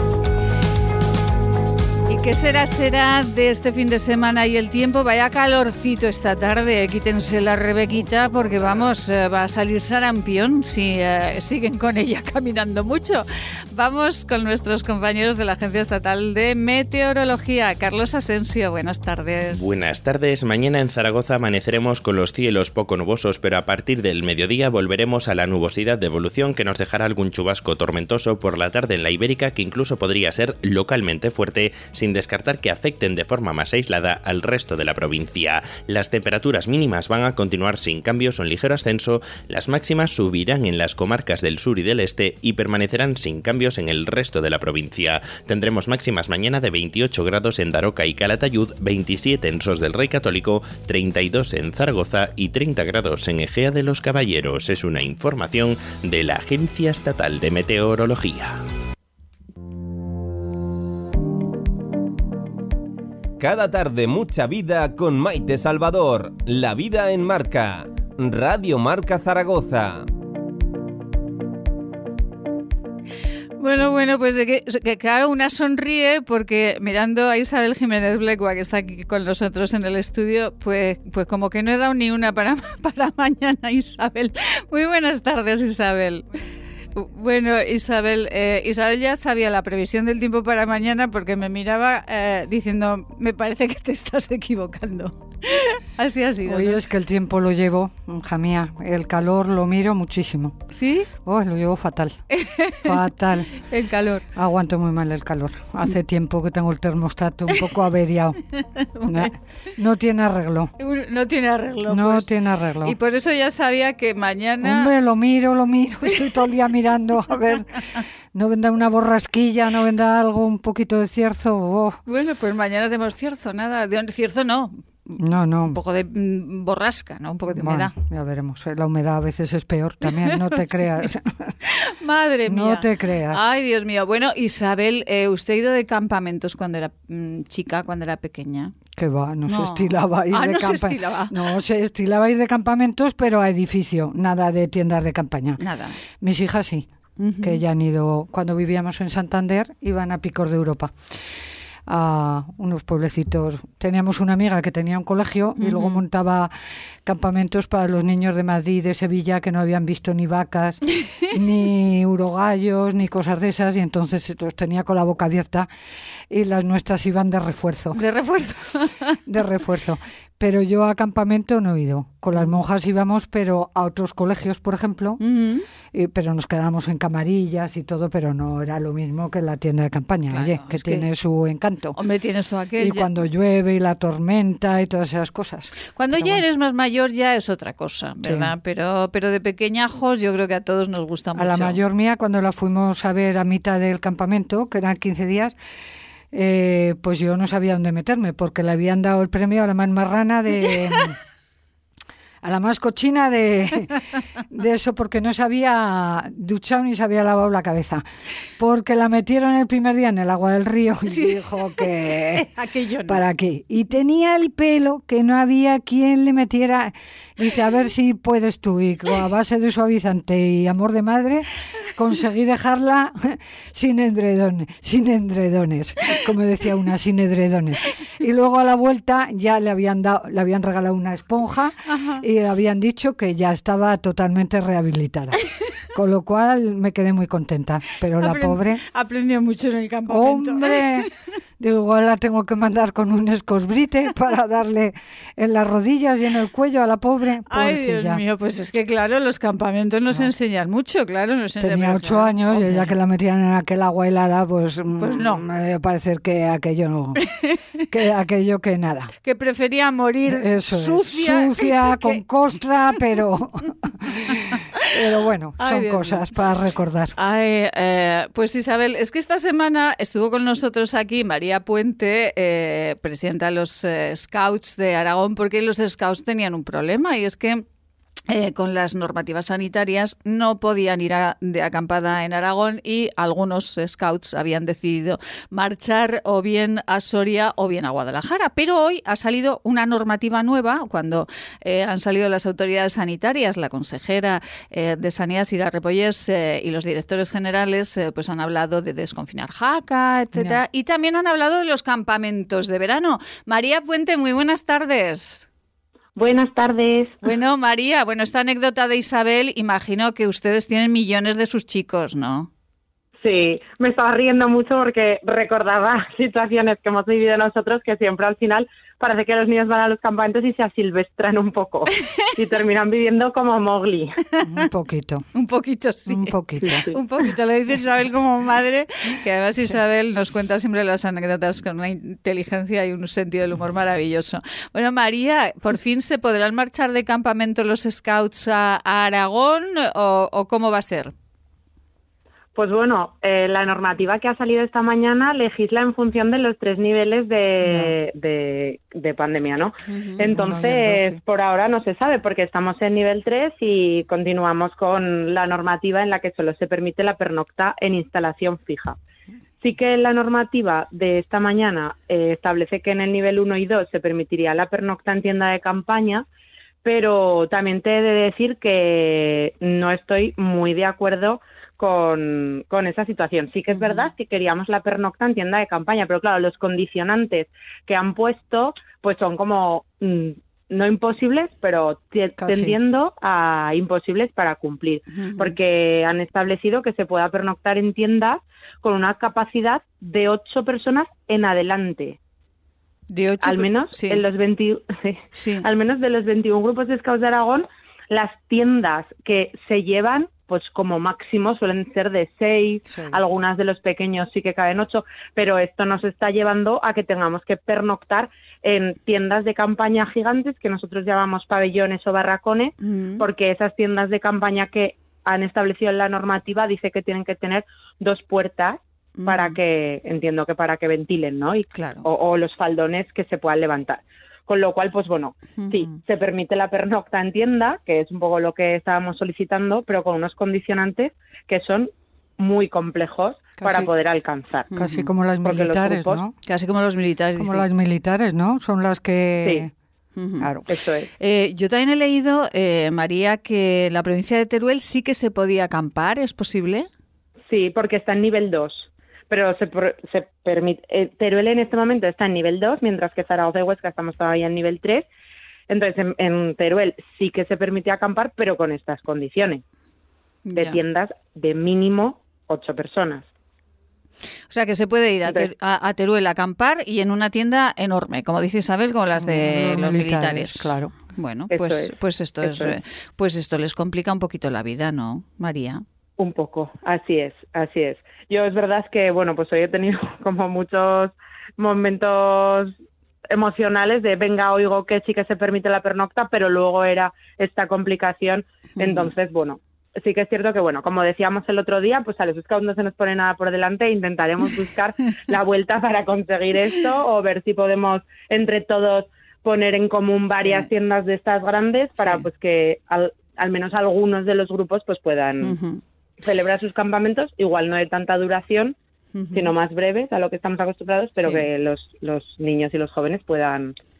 ¿Qué será, será de este fin de semana y el tiempo? Vaya calorcito esta tarde, quítense la rebequita porque vamos, eh, va a salir sarampión si eh, siguen con ella caminando mucho. Vamos con nuestros compañeros de la Agencia Estatal de Meteorología. Carlos Asensio, buenas tardes. Buenas tardes. Mañana en Zaragoza amaneceremos con los cielos poco nubosos, pero a partir del mediodía volveremos a la nubosidad de evolución que nos dejará algún chubasco tormentoso por la tarde en la Ibérica que incluso podría ser localmente fuerte sin descartar que afecten de forma más aislada al resto de la provincia. Las temperaturas mínimas van a continuar sin cambios o en ligero ascenso, las máximas subirán en las comarcas del sur y del este y permanecerán sin cambios en el resto de la provincia. Tendremos máximas mañana de 28 grados en Daroca y Calatayud, 27 en Sos del Rey Católico, 32 en Zaragoza y 30 grados en Egea de los Caballeros. Es una información de la Agencia Estatal de Meteorología. Cada tarde mucha vida con Maite Salvador. La vida en marca. Radio Marca Zaragoza. Bueno, bueno, pues que, una sonríe porque mirando a Isabel Jiménez Blecua, que está aquí con nosotros en el estudio, pues, pues como que no he dado ni una para, para mañana, Isabel. Muy buenas tardes, Isabel. Isabel, eh, Isabel ya sabía la previsión del tiempo para mañana porque me miraba eh, diciendo, me parece que te estás equivocando. Así ha sido. Hoy es que el tiempo lo llevo, hija mía, el calor lo miro muchísimo. ¿Sí? Oh, lo llevo fatal. fatal. El calor. Aguanto muy mal el calor. Hace tiempo que tengo el termostato un poco averiado. no, no, tiene arreglo. No tiene arreglo. No pues. tiene arreglo. Y por eso ya sabía que mañana... Hombre, lo miro, lo miro. Estoy todo el día mirando a ver... No vendrá una borrasquilla, no vendrá algo, un poquito de cierzo. Oh. Bueno, pues mañana tenemos cierzo, nada. De cierzo no, no, no. Un poco de mm, borrasca, ¿no? Un poco de humedad. ya veremos. ¿eh? La humedad a veces es peor también, no te creas. Madre mía. No te creas. Ay, Dios mío. Bueno, Isabel, eh, ¿usted ha ido de campamentos cuando era mm, chica, cuando era pequeña? Que va, no, se estilaba ir ah, de no se estilaba. No, se estilaba ir de campamentos, pero a edificio, nada de tiendas de campaña. Nada. Mis hijas sí, que ya han ido, cuando vivíamos en Santander, iban a Picos de Europa a unos pueblecitos. Teníamos una amiga que tenía un colegio y luego montaba campamentos para los niños de Madrid de Sevilla que no habían visto ni vacas, ni urogallos, ni cosas de esas y entonces los tenía con la boca abierta y las nuestras iban de refuerzo. De refuerzo. de refuerzo. Pero yo a campamento no he ido. Con las monjas íbamos, pero a otros colegios, por ejemplo, pero nos quedamos en camarillas y todo, pero no era lo mismo que la tienda de campaña, oye, que tiene su encanto. Hombre, tiene su aquel. Y cuando llueve y la tormenta y todas esas cosas. Cuando ya eres más mayor ya es otra cosa, ¿verdad? Pero, pero de pequeñajos yo creo que a todos nos gusta mucho. A la mayor mía, cuando la fuimos a ver a mitad del campamento, que eran 15 días, eh, pues yo no sabía dónde meterme, porque le habían dado el premio a la más marrana de... a la más cochina de, de, eso porque no se había duchado ni se había lavado la cabeza. Porque la metieron el primer día en el agua del río y dijo que... Aquello ¿Para qué? Y tenía el pelo que no había quien le metiera... Dice, a ver si puedes tú. Y a base de suavizante y amor de madre, conseguí dejarla sin endredones, sin endredones, como decía una, sin endredones. Y luego a la vuelta ya le habían dado, le habían regalado una esponja y habían dicho que ya estaba totalmente rehabilitada. Con lo cual me quedé muy contenta. Pero la pobre. Aprendió mucho en el campamento. ¡Hombre! Digo, igual la tengo que mandar con un escosbrite para darle en las rodillas y en el cuello a la pobre. Ay, Dios mío, pues es que claro, los campamentos nos enseñan mucho, claro. Nos Tenía ocho años y ya que la metían en aquel agua helada, pues, pues no. me debe parecer que aquello no, que aquello que nada. Que prefería morir sucia. Sucia, con costra, pero... Pero bueno, son cosas para recordar. Ay, eh, pues Isabel, es que esta semana estuvo con nosotros aquí María Puente, eh, presidenta de los eh, Scouts de Aragón, porque los Scouts tenían un problema y es que eh, con las normativas sanitarias no podían ir de acampada en Aragón y algunos scouts habían decidido marchar o bien a Soria o bien a Guadalajara. Pero hoy ha salido una normativa nueva cuando eh, han salido las autoridades sanitarias, la consejera eh, de Sanidad, Sira Repolles, y los directores generales pues han hablado de desconfinar Jaca, etcétera, y también han hablado de los campamentos de verano. María Puente, muy buenas tardes. Buenas tardes. Bueno, María, bueno, esta anécdota de Isabel, imagino que ustedes tienen millones de sus chicos, ¿no? Sí, me estaba riendo mucho porque recordaba situaciones que hemos vivido nosotros que siempre al final parece que los niños van a los campamentos y se asilvestran un poco y terminan viviendo como Mowgli. Un poquito. un poquito, sí. Un poquito. Un poquito. Lo dice Isabel como madre, que además Isabel nos cuenta siempre las anécdotas con una inteligencia y un sentido del humor maravilloso. Bueno, María, ¿por fin se podrán marchar de campamento los scouts a, Aragón o cómo va a ser? Pues bueno, eh, la normativa que ha salido esta mañana legisla en función de los tres niveles de, de, pandemia, ¿no? Entonces, por ahora no se sabe porque estamos en nivel 3 y continuamos con la normativa en la que solo se permite la pernocta en instalación fija. Sí que la normativa de esta mañana eh, establece que en el nivel 1 y 2 se permitiría la pernocta en tienda de campaña, pero también te he de decir que no estoy muy de acuerdo con, con esa situación. Sí que es verdad que queríamos la pernocta en tienda de campaña, pero claro, los condicionantes que han puesto pues son como mm, no imposibles, pero tendiendo a imposibles para cumplir, porque han establecido que se pueda pernoctar en tiendas con una capacidad de ocho personas en adelante. De ocho, al menos en los 20, al menos de los 21 grupos de Scouts de Aragón, las tiendas que se llevan pues como máximo suelen ser de seis, algunas de los pequeños sí que caben ocho, pero esto nos está llevando a que tengamos que pernoctar en tiendas de campaña gigantes que nosotros llamamos pabellones o barracones, mm. porque esas tiendas de campaña que han establecido en la normativa dice que tienen que tener dos puertas para mm. que, entiendo que para que ventilen, ¿no? Y, claro. o los faldones que se puedan levantar. Con lo cual, pues bueno, sí, se permite la pernocta en tienda, que es un poco lo que estábamos solicitando, pero con unos condicionantes que son muy complejos para poder alcanzar. Casi como las militares, ¿no? Casi como los militares. Como las militares, ¿no? Son las que... Sí. Claro. Eso es. Eh, yo también he leído, eh, María, que la provincia de Teruel sí que se podía acampar, ¿es posible? Sí, porque está en nivel 2 pero se, se permite. Eh, Teruel en este momento está en nivel 2, mientras que Zaragoza y Huesca estamos todavía en nivel 3. Entonces, en, Teruel sí que se permite acampar, pero con estas condiciones de tiendas de mínimo ocho personas. O sea que se puede ir a, Teruel a acampar y en una tienda enorme, como dice Isabel, como las de los militares. Claro. Bueno, pues, pues esto es, eh, pues esto les complica un poquito la vida, ¿no, María? Un poco, así es, así es. Yo es verdad que, bueno, pues hoy he tenido como muchos momentos emocionales de venga, oigo que sí que se permite la pernocta, pero luego era esta complicación. Entonces, bueno, sí que es cierto que, bueno, como decíamos el otro día, pues a los scouts no se nos pone nada por delante, intentaremos buscar la vuelta para conseguir esto o ver si podemos entre todos poner en común varias tiendas de estas grandes para pues que al, al, menos algunos de los grupos pues puedan celebrar sus campamentos, igual no de tanta duración, sino más breves a lo que estamos acostumbrados, pero que los, los niños y los jóvenes puedan